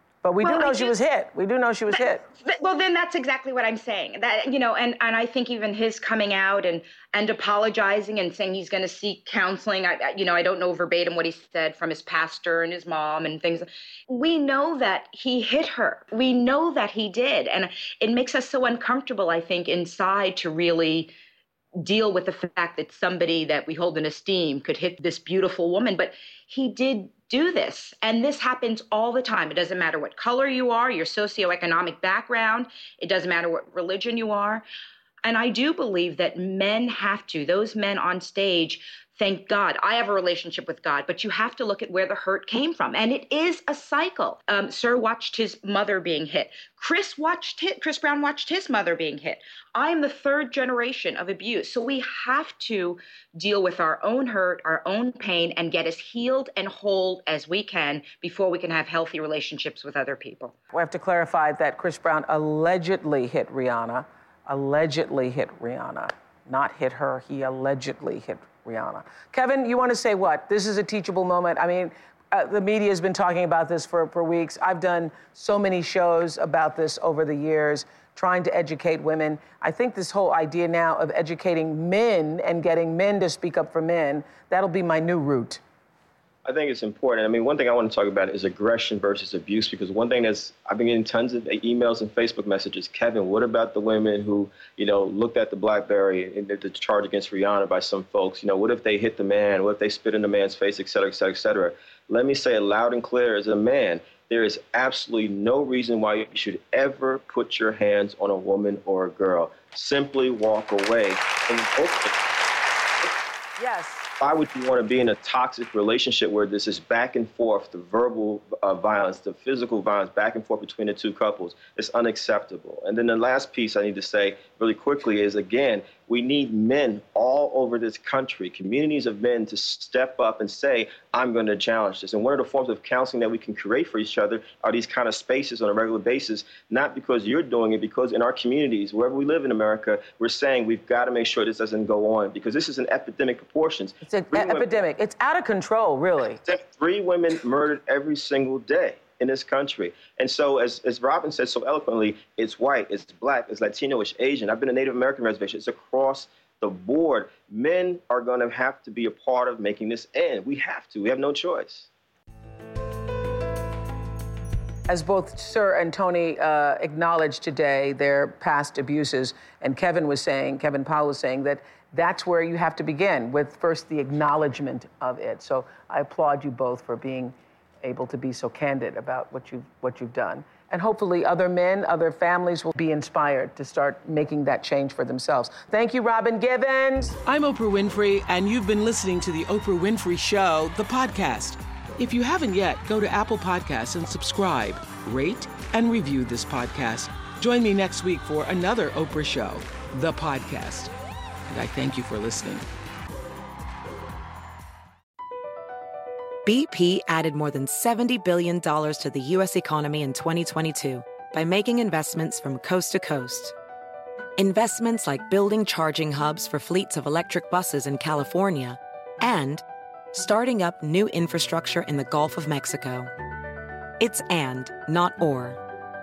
But we Well, do know I she do- was hit. We do know she was hit. Th- well then that's exactly what i'm saying. That you know and and i think even his coming out and and apologizing and saying he's going to seek counseling I you know i don't know verbatim what he said from his pastor and his mom and things. We know that he hit her. We know that he did. And it makes us so uncomfortable i think inside to really deal with the fact that somebody that we hold in esteem could hit this beautiful woman. But he did do this. And this happens all the time. It doesn't matter what color you are your socioeconomic background it doesn't matter what religion you are. And i do believe that men have to those men on stage Thank God. I have a relationship with God, but you have to look at where the hurt came from. And it is a cycle. Um, Sir watched his mother being hit. Chris watched Chris Brown watched his mother being hit. I am the third generation of abuse. So we have to deal with our own hurt, our own pain, and get as healed and whole as we can before we can have healthy relationships with other people. We have to clarify that Chris Brown allegedly hit Rihanna, allegedly hit Rihanna, not hit her. He allegedly hit Rihanna. Kevin, you want to say what? This is a teachable moment. I mean, uh, the media has been talking about this for, for weeks. I've done so many shows about this over the years, trying to educate women. I think this whole idea now of educating men and getting men to speak up for men, that'll be my new route. I think it's important. I mean, one thing I want to talk about is aggression versus abuse because one thing that's I've been getting tons of emails and Facebook messages. Kevin, what about the women who you know looked at the BlackBerry and the, charge against Rihanna by some folks? You know, what if they hit the man? What if they spit in the man's face, et cetera, et cetera, et cetera? Let me say it loud and clear as a man. There is absolutely no reason why you should ever put your hands on a woman or a girl. Simply walk away. Yes why would you want to be in a toxic relationship where this is back and forth, the verbal uh, violence, the physical violence, back and forth between the two couples? It's unacceptable. And then the last piece I need to say really quickly is again, we need men all over this country, communities of men, to step up and say, I'm going to challenge this. And one of the forms of counseling that we can create for each other are these kind of spaces on a regular basis, not because you're doing it, because in our communities, wherever we live in America, we're saying we've got to make sure this doesn't go on because this is an epidemic proportions. It's an epidemic. It's out of control, really. Three women murdered every single day in this country. And so, as, as Robin said so eloquently, it's white, it's black, it's Latino, it's Asian. I've been a Native American reservation. It's across the board. Men are going to have to be a part of making this end. We have to. We have no choice. As both Sir and Tony uh, acknowledged today their past abuses, and Kevin was saying, Kevin Powell was saying that that's where you have to begin with first the acknowledgement of it. So I applaud you both for being able to be so candid about what you've, what you've done. And hopefully, other men, other families will be inspired to start making that change for themselves. Thank you, Robin Givens. I'm Oprah Winfrey, and you've been listening to The Oprah Winfrey Show, the podcast. If you haven't yet, go to Apple Podcasts and subscribe, rate, and review this podcast. Join me next week for another Oprah Show, the podcast. And I thank you for listening. BP added more than $70 billion to the U.S. economy in 2022 by making investments from coast to coast. Investments like building charging hubs for fleets of electric buses in California and starting up new infrastructure in the Gulf of Mexico. It's and, not or.